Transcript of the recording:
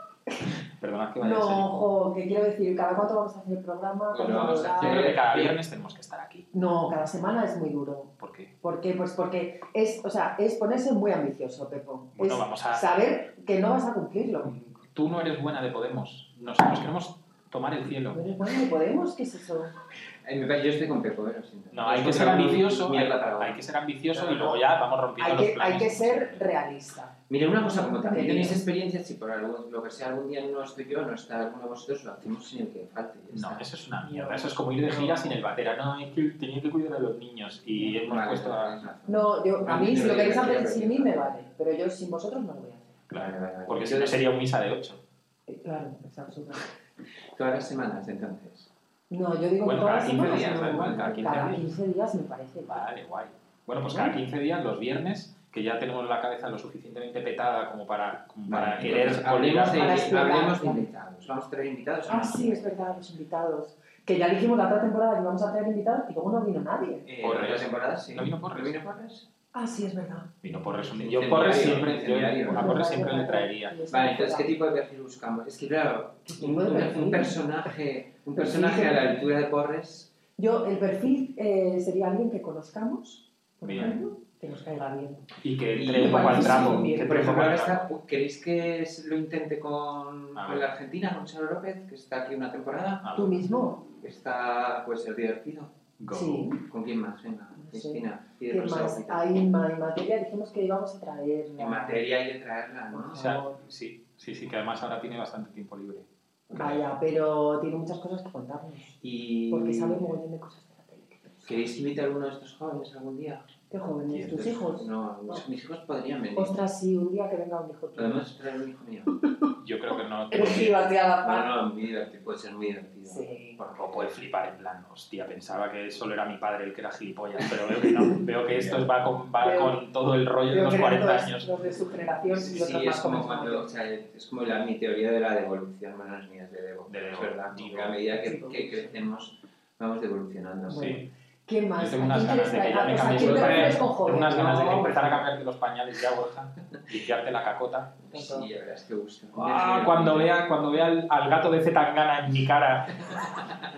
Perdonad que vaya no, en serio. ojo, que quiero decir, cada cuánto vamos a hacer el programa, Bueno, cuándo vamos a Yo hablar. creo que cada viernes tenemos que estar aquí. No, cada semana es muy duro. ¿Por qué? ¿Por qué? Pues porque es, o sea, es ponerse muy ambicioso, Pepo. Bueno, es vamos a- saber que no vas a cumplirlo. Tú no eres buena de Podemos. Nosotros queremos tomar el cielo. Pero bueno, podemos, ¿qué es eso? Eh, me parece- yo estoy con Pepo, eh, lo siento. No, hay Es que ser muy- ambicioso, muy hay, atrapado. hay que ser ambicioso No, y no. luego ya vamos rompiendo Hay los que, planes. hay que ser realista. Mira, una cosa, como también Mira. tenéis experiencia, si por algún, lo que sea algún día no estoy yo, no está alguno de vosotros, lo hacemos sin el que falte. ya No, está. eso es una mierda. Eso es como ir de gira sin el batera. No, es que tenía que cuidar a los niños y hemos Vale, puesto a... tenéis razón. No, yo, a Ah, mí, yo si lo creo queréis que hacer ya sin mí, aprendí. me vale. Pero yo sin vosotros no lo voy a hacer. Eh, Vale, vale, vale. Porque si no Entonces, sería un misa de 8. Claro, exacto. Todas las semanas, entonces. No, yo digo Bueno, que todas cada 15 las semanas, días, da no, igual, cada 15 cada días. 15 días me parece. Vale, guay. Bueno, pues cada 15 días, los viernes, que ya tenemos la cabeza lo suficientemente petada como para, como para Vale, querer entonces, oler hablemos de, Para explorar. hablemos de invitados. Vamos a traer invitados. Ah, sí, es verdad, los invitados. Que ya dijimos la otra temporada que íbamos a traer invitados y luego no vino nadie. Eh, Porres. ¿La temporada? Sí. ¿No vino Porres? ¿No vino Porres? Ah, sí, es verdad. Vino Porres un día. Incendiario, Yo Porres siempre, incendiario. yo a Porres siempre le traería. Vale, entonces, ¿qué tipo de perfil buscamos? Es que, claro, un, tipo de un- perfil? un personaje, un personaje a la altura de Porres. Yo, el perfil eh, sería alguien que conozcamos, por Bien. ejemplo, que nos caiga bien. Y que Y entre un poco al parece trapo. muy bien, que Por entre un poco ejemplo, al ahora trapo. está, ¿queréis que es- lo intente con, Ah. con la Argentina, con Charo López, que está aquí una temporada? Ah, Tú mismo. Está, puede ser divertido. go. Sí. ¿Con quién más? Venga, No sé. Cristina. pide ¿Qué rosa más? bonita. Ahí en, ma- en materia dijimos que íbamos a traer. la- En materia hay que traerla, ¿no? O sea, sí, sí, sí, que además ahora tiene bastante tiempo libre. Vaya, pero tiene muchas cosas que contarnos. Y... Porque sabe mogollón de cosas de la tele. que pensamos. ¿Queréis invitar a uno de estos jóvenes algún día? ¿Qué jóvenes? ¿Tus hijos? No, mis, mis hijos podrían venir. Ostras, sí, un día que venga un hijo tuyo. Podemos Ah, traer un hijo mío. Yo creo que no. Pero sí, va a tirar la No, par. no, muy divertido, puede ser muy divertido. Sí. O puede flipar en plan, hostia, pensaba que solo era mi padre el que era gilipollas, pero veo que no. Veo que esto va con, va Veo- con todo el rollo de Creo los que 40 eran años. Los de su generación Sí, y otros sí, es más como, jóvenes. cuando, o sea, es como la, mi teoría de la devolución, bueno, no es mía, es de Devo, es De Devo, verdad, como digo. que a medida que, Sí, que crecemos vamos devolucionando. Bueno, Sí. ¿Qué Yo más? tengo ¿A unas quién ganas quieres de que traer? ya me O sea, ¿a quién cambies prefieres los con pañales. Tengo joven? unas ganas de que No, empezar a cambiarte los pañales ya, Borja. Limpiarte la cacota. Sí, la verdad es que gusta. Ah, cuando vea, cuando vea al, al gato de Zetangana en mi cara,